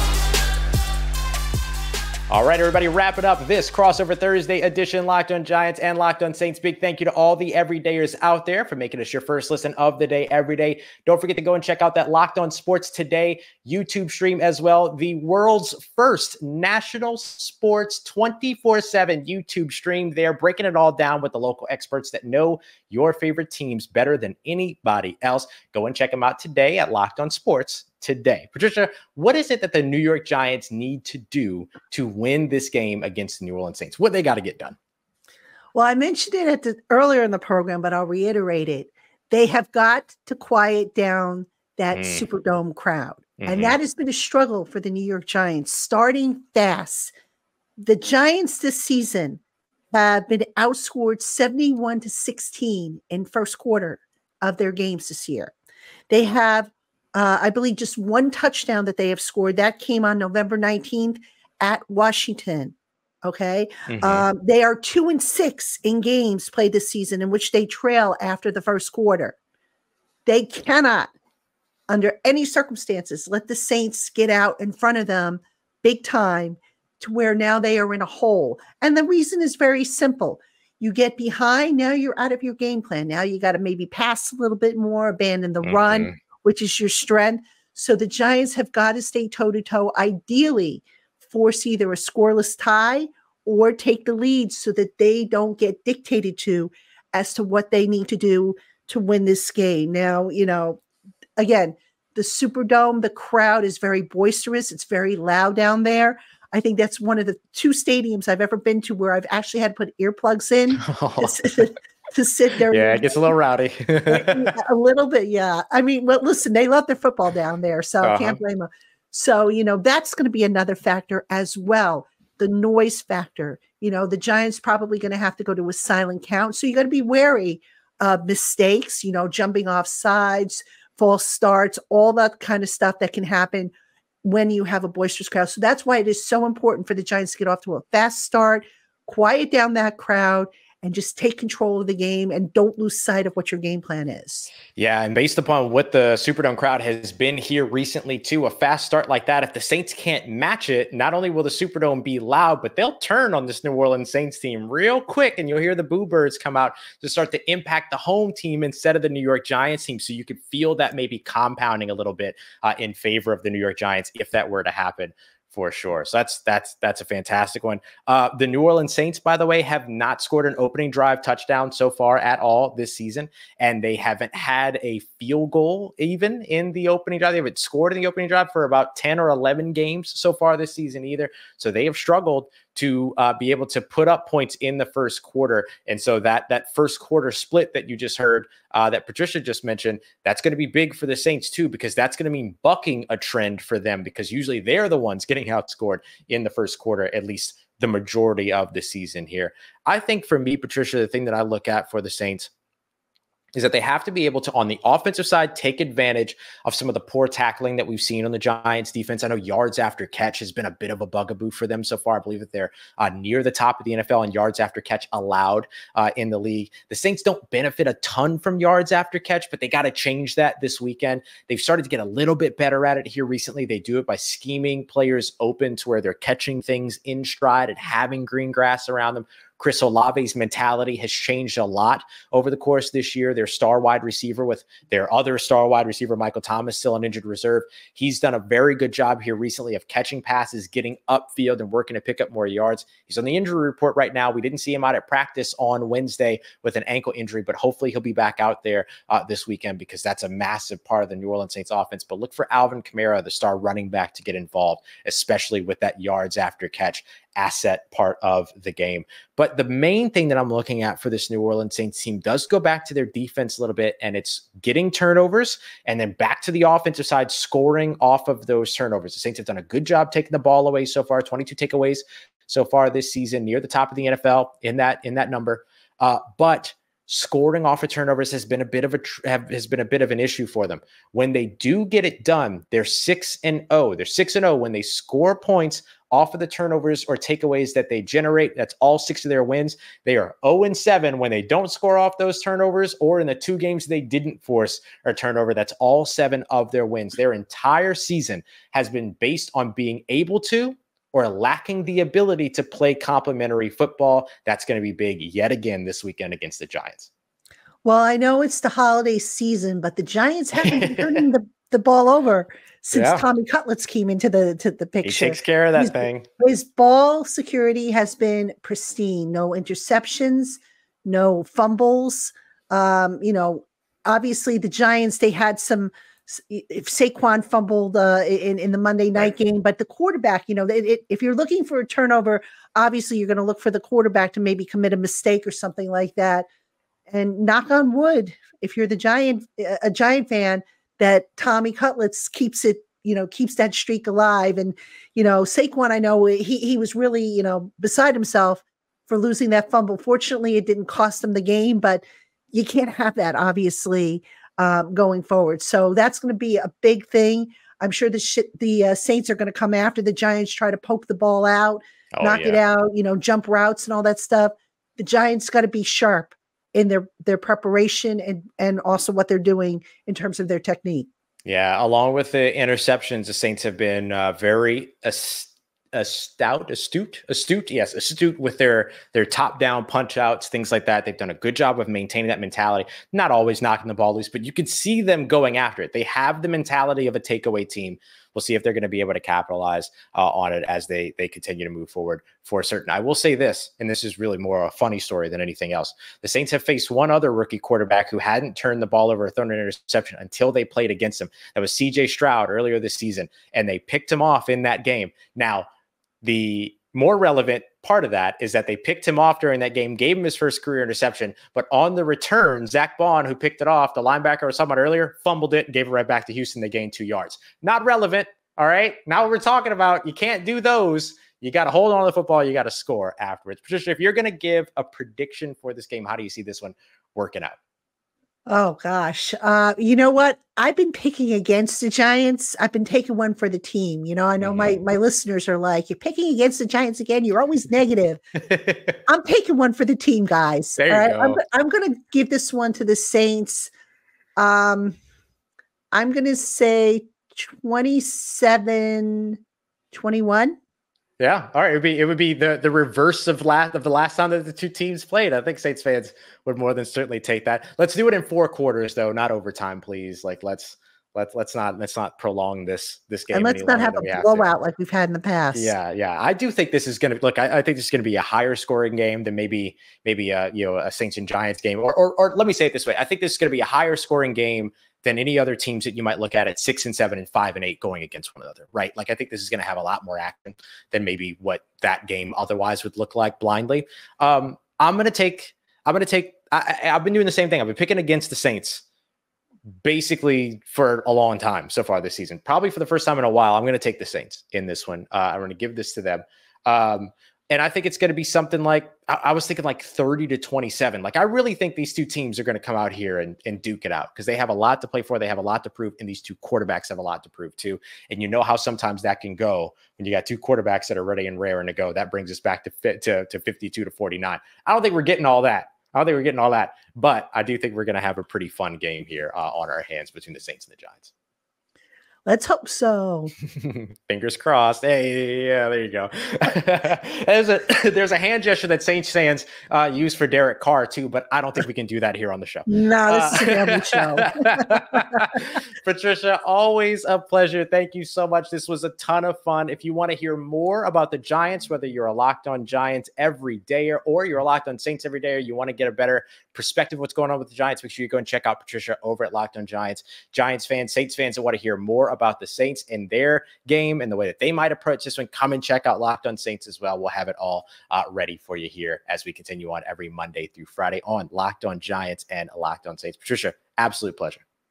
All right, everybody, wrapping up this crossover Thursday edition, Locked on Giants and Locked on Saints. Big thank you to all the everydayers out there for making us your first listen of the day every day. Don't forget to go and check out that Locked on Sports Today YouTube stream as well. The world's first national sports 24 7 YouTube stream there, breaking it all down with the local experts that know your favorite teams better than anybody else. Go and check them out today at Locked on Sports today. Patricia, what is it that the New York Giants need to do to win this game against the New Orleans Saints? What they got to get done? Well, I mentioned it at the earlier in the program, but I'll reiterate it. They have got to quiet down that Mm. Superdome crowd. Mhm. And that has been a struggle for the New York Giants, starting fast. The Giants this season have been outscored 71 to 16 in first quarter of their games this year. They have, uh, I believe, just one touchdown that they have scored. That came on November 19th at Washington. Okay. Mhm. Um, they are two and six in games played this season in which they trail after the first quarter. They cannot, under any circumstances, let the Saints get out in front of them big time to where now they are in a hole. And the reason is very simple. You get behind, now you're out of your game plan. Now you got to maybe pass a little bit more, abandon the run, Mhm. Which is your strength. So the Giants have got to stay toe to toe, ideally, force either a scoreless tie or take the lead so that they don't get dictated to as to what they need to do to win this game. Now, you know, again, the Superdome, the crowd is very boisterous, it's very loud down there. I think that's one of the two stadiums I've ever been to where I've actually had to put earplugs in sit- to sit there. yeah, it gets a little rowdy. a little bit, yeah. I mean, well, listen, they love their football down there, so I Uh-huh. can't blame them. So, you know, that's going to be another factor as well. The noise factor. You know, the Giants probably going to have to go to a silent count. So you got to be wary of mistakes, you know, jumping off sides, false starts, all that kind of stuff that can happen when you have a boisterous crowd. So that's why it is so important for the Giants to get off to a fast start, quiet down that crowd, and just take control of the game and don't lose sight of what your game plan is. Yeah, and based upon what the Superdome crowd has been here recently, too, a fast start like that, if the Saints can't match it, not only will the Superdome be loud, but they'll turn on this New Orleans Saints team real quick, and you'll hear the boo birds come out to start to impact the home team instead of the New York Giants team. So you could feel that maybe compounding a little bit uh, in favor of the New York Giants if that were to happen for sure. So that's that's that's a fantastic one. Uh, the New Orleans Saints, by the way, have not scored an opening drive touchdown so far at all this season, and they haven't had a field goal even in the opening drive. They haven't scored in the opening drive for about ten or eleven games so far this season either. So they have struggled to uh, be able to put up points in the first quarter. And so that that first quarter split that you just heard, uh, that Patricia just mentioned, that's going to be big for the Saints too, because that's going to mean bucking a trend for them, because usually they're the ones getting outscored in the first quarter, at least the majority of the season here. I think for me, Patricia, the thing that I look at for the Saints is that they have to be able to, on the offensive side, take advantage of some of the poor tackling that we've seen on the Giants defense. I know yards after catch has been a bit of a bugaboo for them so far. I believe that they're uh, near the top of the NFL in yards after catch allowed uh, in the league. The Saints don't benefit a ton from yards after catch, but they got to change that this weekend. They've started to get a little bit better at it here recently. They do it by scheming players open to where they're catching things in stride and having green grass around them. Chris Olave's mentality has changed a lot over the course this year. Their star wide receiver with their other star wide receiver, Michael Thomas, still on injured reserve. He's done a very good job here recently of catching passes, getting upfield, and working to pick up more yards. He's on the injury report right now. We didn't see him out at practice on Wednesday with an ankle injury, but hopefully he'll be back out there uh, this weekend because that's a massive part of the New Orleans Saints offense. But look for Alvin Kamara, the star running back, to get involved, especially with that yards after catch asset part of the game. But the main thing that I'm looking at for this New Orleans Saints team does go back to their defense a little bit, and it's getting turnovers and then back to the offensive side, scoring off of those turnovers. The Saints have done a good job taking the ball away so far, 22 takeaways so far this season, near the top of the NFL in that in that number. Uh, but scoring off of turnovers has been a bit of a have, has been a bit of an issue for them. When they do get it done, they're 6 and 0. They're 6 and 0 when they score points off of the turnovers or takeaways that they generate. That's all six of their wins. They are 0 and 7 when they don't score off those turnovers or in the two games they didn't force a turnover. That's all seven of their wins. Their entire season has been based on being able to or lacking the ability to play complementary football. That's going to be big yet again this weekend against the Giants. Well, I know it's the holiday season, but the Giants haven't been turning the, the ball over since yeah. Tommy Cutlets came into the to the picture. He takes care of that his, thing. His ball security has been pristine. No interceptions, no fumbles. Um, you know, obviously the Giants they had some if Saquon fumbled uh, in in the Monday night game, but the quarterback, you know, it, it, if you're looking for a turnover, obviously you're going to look for the quarterback to maybe commit a mistake or something like that. And knock on wood, if you're the Giant a Giant fan, that Tommy Cutlets keeps it, you know, keeps that streak alive. And you know, Saquon, I know he he was really you know beside himself for losing that fumble. Fortunately, it didn't cost him the game, but you can't have that obviously um, going forward. So that's going to be a big thing. I'm sure the shit, the uh, Saints are going to come after the Giants, try to poke the ball out, oh, knock yeah. it out, you know, jump routes and all that stuff. The Giants got to be sharp in their their preparation and and also what they're doing in terms of their technique. Yeah, along with the interceptions, the Saints have been uh, very stout, astute, astute, yes, astute with their their top down punch outs, things like that. They've done a good job of maintaining that mentality. Not always knocking the ball loose, but you can see them going after it. They have the mentality of a takeaway team. We'll see if they're going to be able to capitalize uh, on it as they they continue to move forward for certain. I will say this, and this is really more a funny story than anything else. The Saints have faced one other rookie quarterback who hadn't turned the ball over a an interception until they played against him. That was C.J. Stroud earlier this season, and they picked him off in that game. Now the more relevant part of that is that they picked him off during that game, gave him his first career interception, but on the return, Zack Baun, who picked it off, the linebacker I was talking about earlier, fumbled it and gave it right back to Houston. They gained two yards. Not relevant. All right. Now we're talking about you can't do those. You got to hold on to the football. You got to score afterwards. Patricia, if you're going to give a prediction for this game, how do you see this one working out? Oh gosh. Uh, you know what? I've been picking against the Giants. I've been taking one for the team. You know, I know mm-hmm. my my listeners are like, "You're picking against the Giants again. You're always negative." I'm taking one for the team, guys. There you right? go. I'm, I'm going to give this one to the Saints. Um, I'm going to say 27 21. Yeah. All right. It would be it would be the the reverse of last of the last time that the two teams played. I think Saints fans would more than certainly take that. Let's do it in four quarters though, not overtime, please. Like let's let's let's not let's not prolong this this game. And let's not have a blowout like we've had in the past. Yeah, yeah. I do think this is gonna look. I, I think this is gonna be a higher scoring game than maybe maybe a you know a Saints and Giants game, or, or or let me say it this way. I think this is gonna be a higher scoring game than any other teams that you might look at at six and seven and five and eight going against one another, right? Like I think this is going to have a lot more action than maybe what that game otherwise would look like blindly. Um, I'm going to take, I'm going to take, I, I've been doing the same thing. I've been picking against the Saints basically for a long time so far this season. Probably for the first time in a while, I'm going to take the Saints in this one. Uh, I'm going to give this to them. Um, and I think it's going to be something like I, I, was thinking like 30 to 27. Like I really think these two teams are going to come out here and, and duke it out because they have a lot to play for. They have a lot to prove, and these two quarterbacks have a lot to prove too. And you know how sometimes that can go when you got two quarterbacks that are ready and rare and to go. That brings us back to fit to, to 52 to 49. I don't think we're getting all that. I don't think we're getting all that, but I do think we're going to have a pretty fun game here uh, on our hands between the Saints and the Giants. Let's hope so. Fingers crossed. Hey, yeah, there you go. there's a there's a hand gesture that Saints fans uh, use for Derek Carr too, but I don't think we can do that here on the show. No, this uh, is a family show. Patricia, always a pleasure. Thank you so much. This was a ton of fun. If you want to hear more about the Giants, whether you're a locked on Giants every day or, or you're a locked on Saints every day, or you want to get a better perspective of what's going on with the Giants, make sure you go and check out Patricia over at Locked on Giants. Giants fans, Saints fans that want to hear more about the Saints in their game and the way that they might approach this one, come and check out Locked on Saints as well. We'll have it all uh, ready for you here as we continue on every Monday through Friday on Locked on Giants and Locked on Saints. Patricia, absolute pleasure.